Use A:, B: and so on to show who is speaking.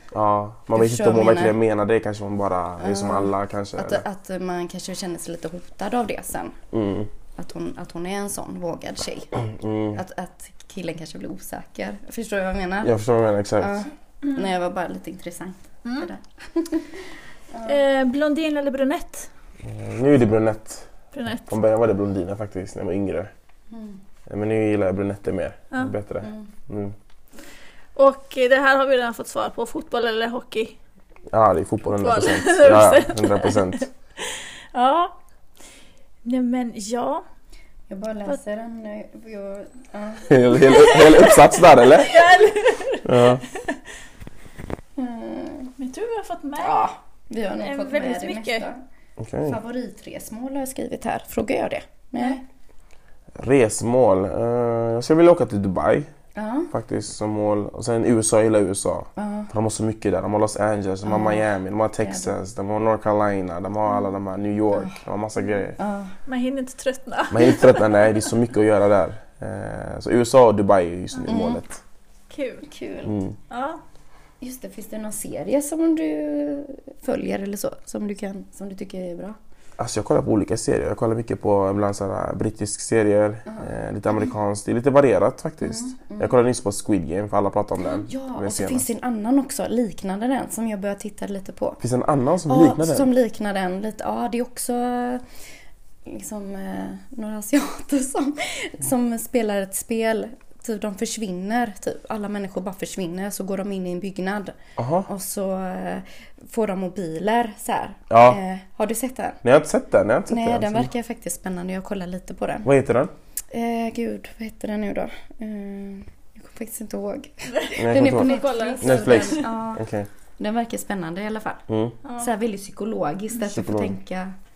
A: Mm. Ja, man
B: Du
A: vet inte
B: förstår
A: om hon
B: vad jag
A: verkligen menar det. Kanske hon bara är som alla kanske.
B: Att,
A: eller?
B: att man kanske känner sig lite hotad av det sen.
A: Mm.
B: Att hon, att hon är en sån vågad tjej.
A: Mm.
B: Att, att killen kanske blir osäker. Förstår du vad jag menar?
A: Jag förstår vad du menar exakt.
B: Ja. Nej, jag var bara lite intressant. Det där.
C: Eh, blondin eller brunett?
A: Eh, Nu är det brunett.
C: Brunett.
A: Från början var det blondiner faktiskt när jag var yngre.
B: Mm.
A: Eh, Men nu gillar jag brunetter mer.
C: Ja.
A: Bättre.
B: Mm.
A: Mm.
C: Och eh, det här har vi redan fått svar på. Fotboll eller hockey?
A: Ja, det är fotboll 100 procent.
C: Fotboll.
A: Ja, ja, 100 procent.
C: Ja. Nej men ja.
B: Jag bara läser den nu. Jag, ja.
A: Hela, hela, hela uppsats där eller? Ja.
B: Mm.
C: Men tror vi har fått med.
B: ja, vi har nog
C: Eh,
B: fått med
C: väldigt
B: det
C: mycket.
B: mesta.
A: Okej.
B: Favoritresmål har jag skrivit här. Frågar jag det? Nej.
A: Resmål. Eh, jag skulle vilja åka till Dubai.
B: Ja.
A: faktiskt som mål. Och sen USA, jag gillar USA.
B: Ja.
A: För de har så mycket där. De har Los Angeles, de har
B: Ja.
A: Miami, de har Texas, de har North Carolina, de har alla de här New York, de har massa grejer.
B: Ja.
C: Man hinner inte tröttna.
A: Man är inte trött, nej det är så mycket att göra där. Eh, Så USA och Dubai är just nu
B: Mm.
A: målet.
C: Kul.
B: Kul.
A: Mm.
C: Ja.
B: Just det, finns det någon serie som du följer eller så? Som du, kan, som du tycker är bra?
A: Alltså jag kollar på olika serier. Jag kollar mycket på ibland så här brittisk serier, eh, lite amerikanskt. Det är lite varierat faktiskt.
B: Mm,
A: Jag kollade nyss på Squid Game för alla pratar om den.
B: Ja,
A: Den
B: och så
A: senast.
B: finns det en annan också, liknande den, som jag börjar titta lite på.
A: Finns det en annan som
B: Ja,
A: liknar den?
B: som liknar den lite. Ja, det är också eh, liksom eh, några asiater som, som spelar ett spel. Typ de försvinner, typ. alla människor bara försvinner så går de in i en byggnad
A: Aha.
B: och så eh, får de mobiler så här.
A: Ja.
B: Eh, har du sett den?
A: Nej jag har inte sett den. Jag har inte sett
B: Nej,
A: den.
B: den verkar faktiskt spännande. Jag kollar lite på den.
A: Vad heter den?
B: Eh, gud, vad heter den nu då? Eh, jag kommer faktiskt inte ihåg.
A: Nej,
B: Den
A: jag kommer
B: är på
A: inte ihåg.
B: Netflix.
A: Netflix.
B: Den, ja,
A: Okej.
B: den verkar spännande i alla fall.
A: Mm.
C: Ja.
B: Så här väldigt psykologiskt, att du får
A: Psykolog.
B: tänka.